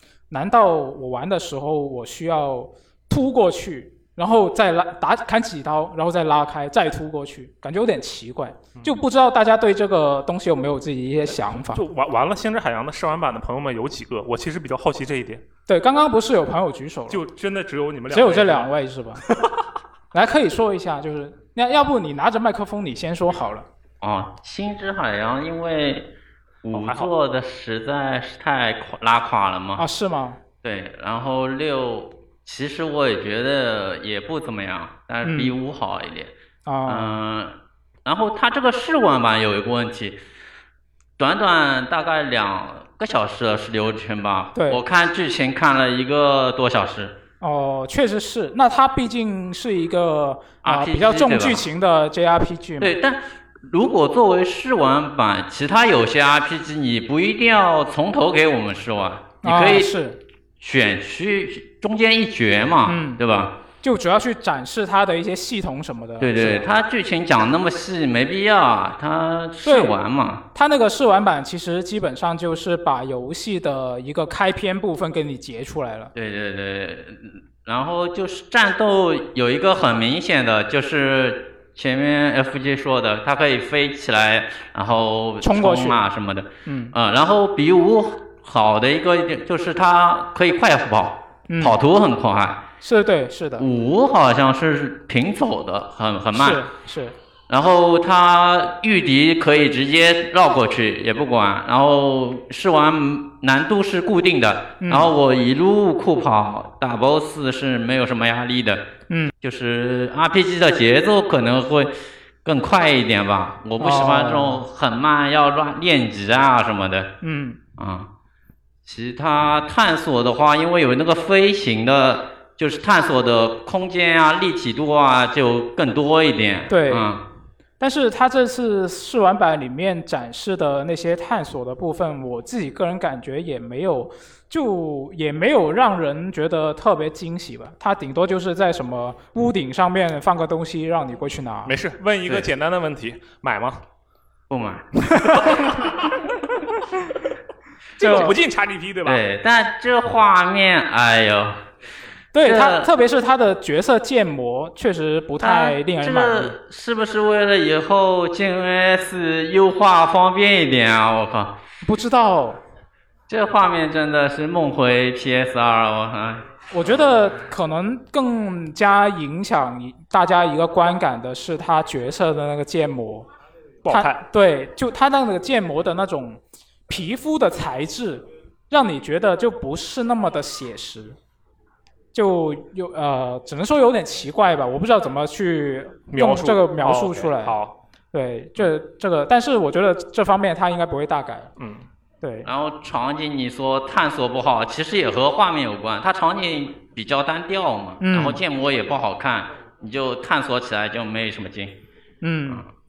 难道我玩的时候我需要突过去，然后再拉打砍几刀，然后再拉开，再突过去，感觉有点奇怪。嗯就不知道大家对这个东西有没有自己一些想法就？玩玩了《星之海洋》的试玩版的朋友们有几个？我其实比较好奇这一点，对，刚刚不是有朋友举手了吗？就真的只有你们俩，只有这两位是吧？来，可以说一下，就是那要不你拿着麦克风，你先说好了。啊，星之海洋因为哦五还好哦做的实在是太垮拉垮了嘛，啊，是吗？对，然后六其实我也觉得也不怎么样，但嗯是比五好一点。啊，嗯、然后它这个试玩版有一个问题，短短大概两个小时的流程吧，对我看剧情看了一个多小时。哦，确实是。那它毕竟是一个啊、 RPG 比较重对吧剧情的 JRPG 嘛。对，但如果作为试玩版，其他有些 RPG 你不一定要从头给我们试玩，你啊可以是选区中间一角嘛，嗯对吧？就主要去展示它的一些系统什么的。对是对，吧他剧情讲那么细没必要啊，他试玩嘛。它那个试玩版其实基本上就是把游戏的一个开篇部分给你截出来了。对对嗯对，然后就是战斗有一个很明显的，就是前面 FJ 说的，它可以飞起来，然后冲过去啊什么的。嗯啊、然后比武好的一个就是它可以快跑，嗯，跑图很快。是对，是的，五好像是平走的，很很慢是。是，然后它御敌可以直接绕过去，也不管。然后试玩难度是固定的，嗯然后我一路酷跑打 BOSS 是没有什么压力的。嗯，就是 RPG 的节奏可能会更快一点吧。我不喜欢这种很慢要乱练级啊什么的。嗯啊，其他探索的话，因为有那个飞行的，就是探索的空间啊、立体度啊，就更多一点。对嗯，但是它这次试玩版里面展示的那些探索的部分，我自己个人感觉也没有，就也没有让人觉得特别惊喜吧。它顶多就是在什么屋顶上面放个东西让你过去 拿。没事，问一个对简单的问题，买吗？不买。这个就不进 XGP 对吧？对，但这画面，哎呦，对这它，特别是它的角色建模确实不不太令人啊这满意。个是不是为了以后进 NS 优化方便一点啊？我靠，不知道，这画面真的是梦回 PS 二，我靠。我觉得可能更加影响大家一个观感的是它角色的那个建模。不好它看。对，就它那个建模的那种皮肤的材质，让你觉得就不是那么的写实，就有呃，只能说有点奇怪吧。我不知道怎么去描用述这个描哦述 OK，出来。好，对，这这个，但是我觉得这方面它应该不会大改。嗯，对，然后场景你说探索不好，其实也和画面有关，它场景比较单调嘛，嗯然后建模也不好看，你就探索起来就没什么劲。嗯，